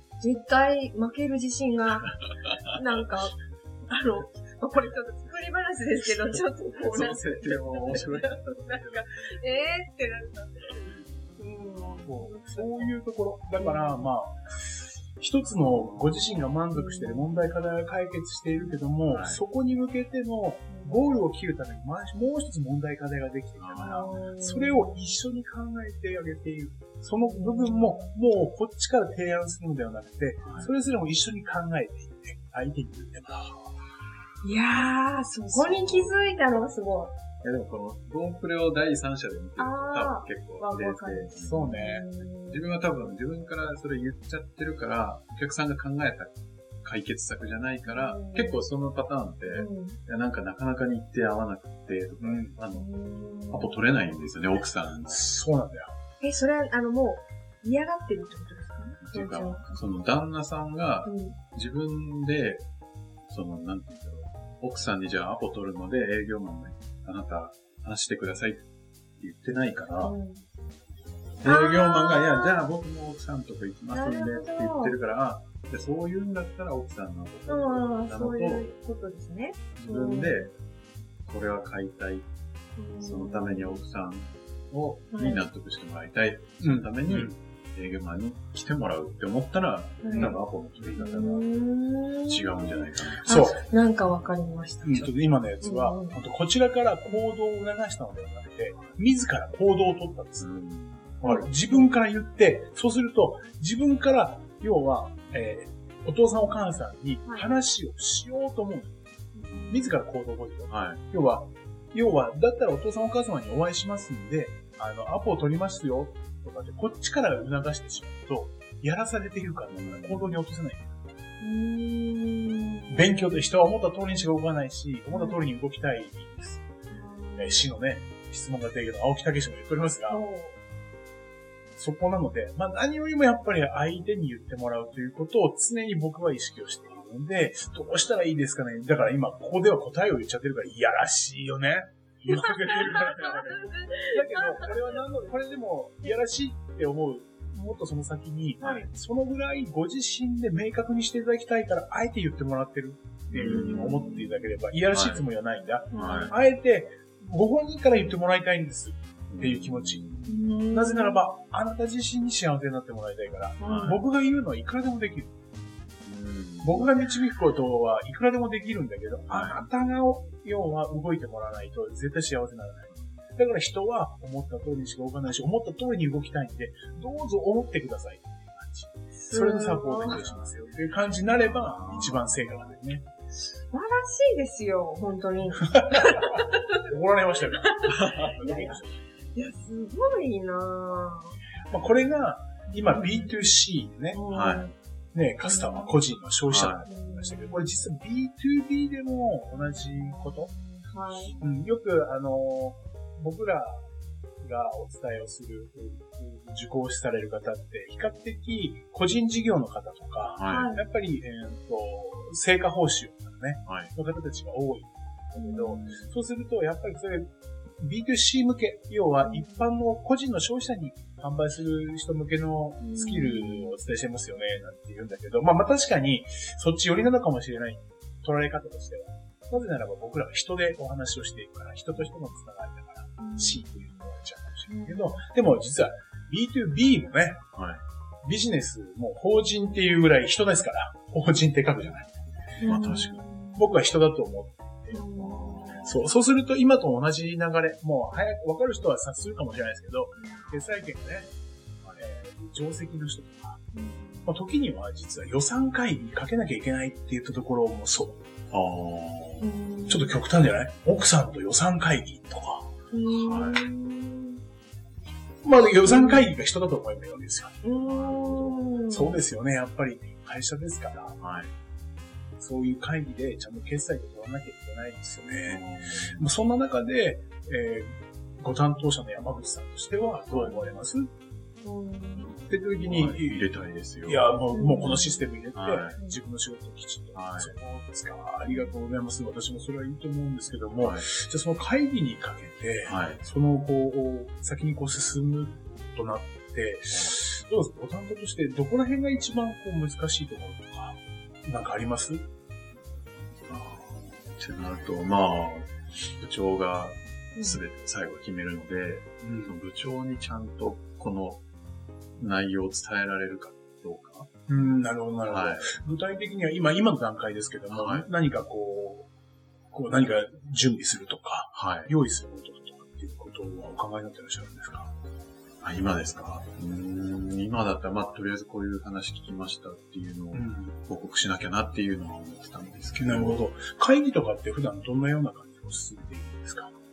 絶対負ける自信が、なんか、あの、まあこれちょっと作り話ですけど、ちょっとこうなんか、の設定も面白い。なんか、えーってなった。うん。そういうところ。だから、まあ、一つのご自身が満足している問題課題が解決しているけども、はいそこに向けてのゴールを切るために、まあもう一つ問題課題ができていたから、それを一緒に考えてあげている。その部分も、もうこっちから提案するのではなくて、はいそれぞれも一緒に考えていって、相手に言ってもらう。いやー、そこに気づいたのがすごい。いやでもこの、ゴンプレを第三者で見てると多あ分結わ構冷静。そうね。自分は多分自分からそれ言っちゃってるから、お客さんが考えた解決策じゃないからうん、結構そのパターンって、いやなんかなかなか日程合わなくて、とかうん。あの、うんアポ取れないんですよね、奥さん。っそうなんだよ。え、それは、あの、もう、嫌がってるってことですか？ていうか、その旦那さんがうん。自分で、その、なんていうんだろう、奥さんにじゃあアポ取るので営業マンにあなた話してくださいって言ってないから、うん営業マンが、いや、じゃあ僕も奥さんとこ行きますんでって言ってるから、あでそういうんだったら奥さんのことうん、なのとそう、いうことですね。自分で、これは買いたい。そのために奥さんを、はいに納得してもらいたい。そのためにうん営業マンに来てもらうって思ったら、うん多分アポの取り方がうん違うんじゃないかな。そう。なんかわかりました。うんちょっと今のやつは、うん本当こちらから行動を促したのではなくて、自ら行動を取ったんです。うんわかる？自分から言って、そうすると、自分から、要は、えーお父さんお母さんにはい話をしようと思う。自ら行動を起こすよ。はい。要は、要は、だったらお父さんお母様にお会いしますんで、あの、アポを取りますよ、とかで、こっちから促してしまうと、やらされているから、行動に落とせない。うん勉強で人は思った通りにしか動かないし、思った通りに動きたいです。えー死のね、質問が出るけど、青木武も言っておりますが、そこなので、まあ何よりもやっぱり相手に言ってもらうということを常に僕は意識をしているので、どうしたらいいですかねだから今、ここでは答えを言っちゃってるから、いやらしいよね。言わせてるから。だけど、これは何の、これでも、いやらしいって思う。もっとその先に、はいそのぐらいご自身で明確にしていただきたいから、あえて言ってもらってるっていうふうに思っていただければ、いやらしいつもりはないんだ。はいあえて、ご本人から言ってもらいたいんですっていう気持ち。なぜならば、あなた自身に幸せになってもらいたいから、はい僕が言うのはいくらでもできる。うん僕が導くことはいくらでもできるんだけど、あなたが、要は動いてもらわないと絶対幸せにならない。だから人は思った通りにしか動かないし、思った通りに動きたいんで、どうぞ思ってくださいっていう感じ。それのサポートをしますよっていう感じになれば、一番成果が出るね。素晴らしいですよ、本当に。い怒られましたよ。いやいやや、すごいなぁ。まあこれが、今 B2C ね。はいね、カスタマー、個人の消費者だと思いましたけど、これ実は B2B でも同じこと？はい。うん、よく、あの、僕らがお伝えをする、うん受講される方って、比較的個人事業の方とか、はやっぱり、えー、と、成果報酬とかね、い。はい。の方たちが多いんだけど、そうすると、やっぱりそれ、B2C 向け、要は一般の個人の消費者に販売する人向けのスキルをお伝えしてますよね、なんて言うんだけど、まあまあ確かにそっち寄りなのかもしれない、捉え方としては。なぜならば僕らは人でお話をしていくから、人と人のつながりだから、C というのが言われちゃうかもしれないけど、でも実は B2B もね、はい。ビジネスも法人っていうぐらい人ですから、法人って書くじゃない。まあ確かに僕は人だと思ってそう、そうすると今と同じ流れ、もう早く分かる人は察するかもしれないですけど、決済権がね、えー定石の人とか、まあ、時には実は予算会議にかけなきゃいけないって言ったところもそう。ああ。ちょっと極端じゃない？奥さんと予算会議とか。はまあ予算会議が人だと思えばいいわけですよ。い。そうですよね。やっぱり会社ですから、はい。そういう会議でちゃんと決済を取らなきゃいけないんですよね。まあそんな中で、えーご担当者の山口さんとしてはどう思われます？って時に、はい入れたいですよ。いや、もう、もうこのシステム入れて、はい自分の仕事をきちんと。はいそうですか。ありがとうございます。私もそれはいいと思うんですけども、はい。じゃあその会議にかけて、はい。その、こう、先にこう進むとなって、どうですか？ご担当として、どこら辺が一番こう難しいところとか、なんかあります？ってなると、まあ、部長が全て最後決めるので、うん。部長にちゃんとこの内容を伝えられるかどうか。うん、なるほど、なるほど。はい。具体的には、今、今の段階ですけども、はい何かこう、こう何か準備するとか、はい。用意することとかっていうことはお考えになってらっしゃるんですか？あ、今ですか？うーん、今だったら、まあ、とりあえずこういう話聞きましたっていうのをん。報告しなきゃなっていうのは思ってたんですけど。なるほど。会議とかって普段どんなような感じを進めているんですか？